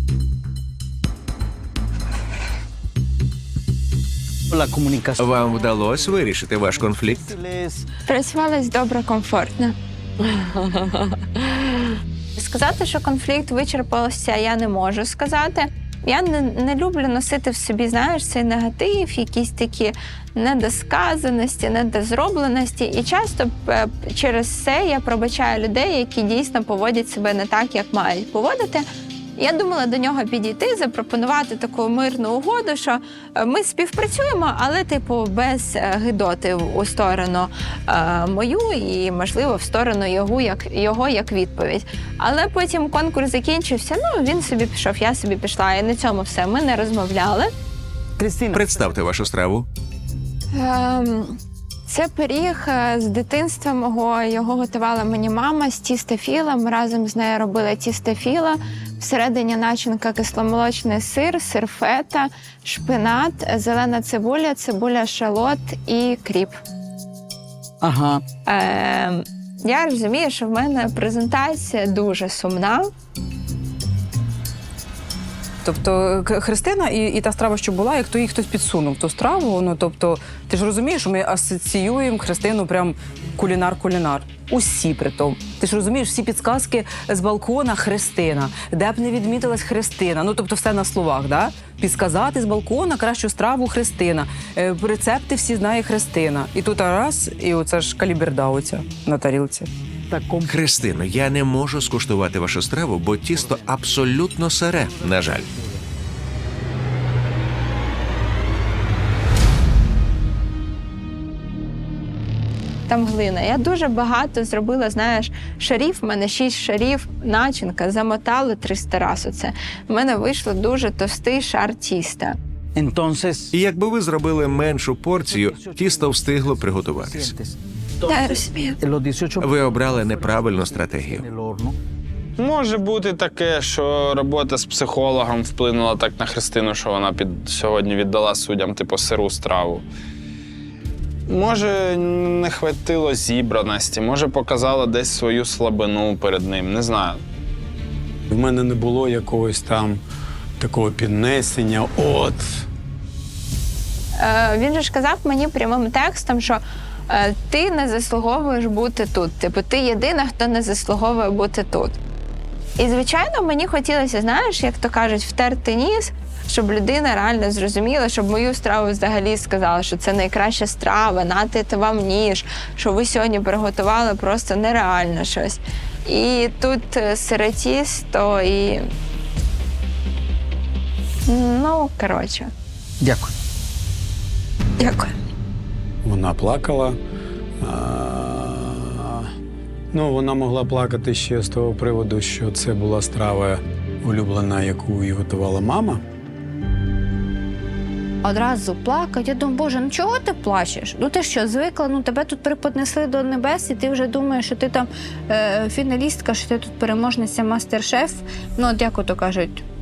Вам вдалося вирішити ваш конфлікт? Працювалась добре, комфортно. Сказати, що конфлікт вичерпався, я не можу сказати. Я не, не люблю носити в собі, знаєш, цей негатив, якісь такі недосказаності, недозробленості. І часто е, через це я пробачаю людей, які дійсно поводять себе не так, як мають поводити. Я думала до нього підійти, запропонувати таку мирну угоду, що е, ми співпрацюємо, але, типу, без е, гидоти у сторону е, мою і, можливо, в сторону його як, його як відповідь. Але потім конкурс закінчився. Ну він собі пішов, я собі пішла. І на цьому все. Ми не розмовляли. Представте вашу страву. Ем, це пиріг з дитинства мого. Його готувала мені мама з тістофіла. Ми разом з нею робили тістофіла. Всередині начинка кисломолочний сир, сир фета, шпинат, зелена цибуля, цибуля шалот і кріп. ага. Е, я розумію, що в мене презентація дуже сумна. Тобто Христина і, і та страва, що була, як то їй хтось підсунув ту страву. Ну тобто, ти ж розумієш, ми асоціюємо Христину прям кулінар-кулінар. Усі при тому. Ти ж розумієш, всі підсказки з балкона Христина, де б не відмітилась Христина. Ну тобто, все на словах, да? Підсказати з балкона кращу страву Христина. Е, рецепти всі знає Христина. І тут раз, і оце ж каліберда оця на тарілці. Ком- Христино, я не можу скуштувати вашу страву, бо тісто абсолютно сире, на жаль. Там глина. Я дуже багато зробила, знаєш, шарів. В мене шість шарів, начинка, замотали 300 разів. Це в мене вийшло дуже товстий шар тіста. І якби ви зробили меншу порцію, тісто встигло приготуватись. Я розумію. Ви обрали неправильну стратегію. Може бути таке, що робота з психологом вплинула так на Христину, що вона під сьогодні віддала суддям типу сиру страву. Може, не хватило зібраності, може, показала десь свою слабину перед ним. Не знаю. В мене не було якогось там такого піднесення. От. Е, він же ж казав мені прямим текстом, що ти не заслуговуєш бути тут. Типу, ти єдина, хто не заслуговує бути тут. І, звичайно, мені хотілося, знаєш, як то кажуть, втерти ніс, щоб людина реально зрозуміла, щоб мою страву взагалі сказала, що це найкраща страва, нати вам ніж, що ви сьогодні приготували просто нереально щось. І тут е, сире тісто і. Ну, коротше, Дякую. дякую. Вона плакала. Ну, вона могла плакати ще з того приводу, що це була страва улюблена, яку їй готувала мама. Одразу плакать. Я думаю, боже, ну чого ти плачеш? Ну ти що, звикла? Ну тебе тут приподнесли до небес, і ти вже думаєш, що ти там е, фіналістка, що ти тут переможниця мастер-шеф. Ну, от як ото кажуть.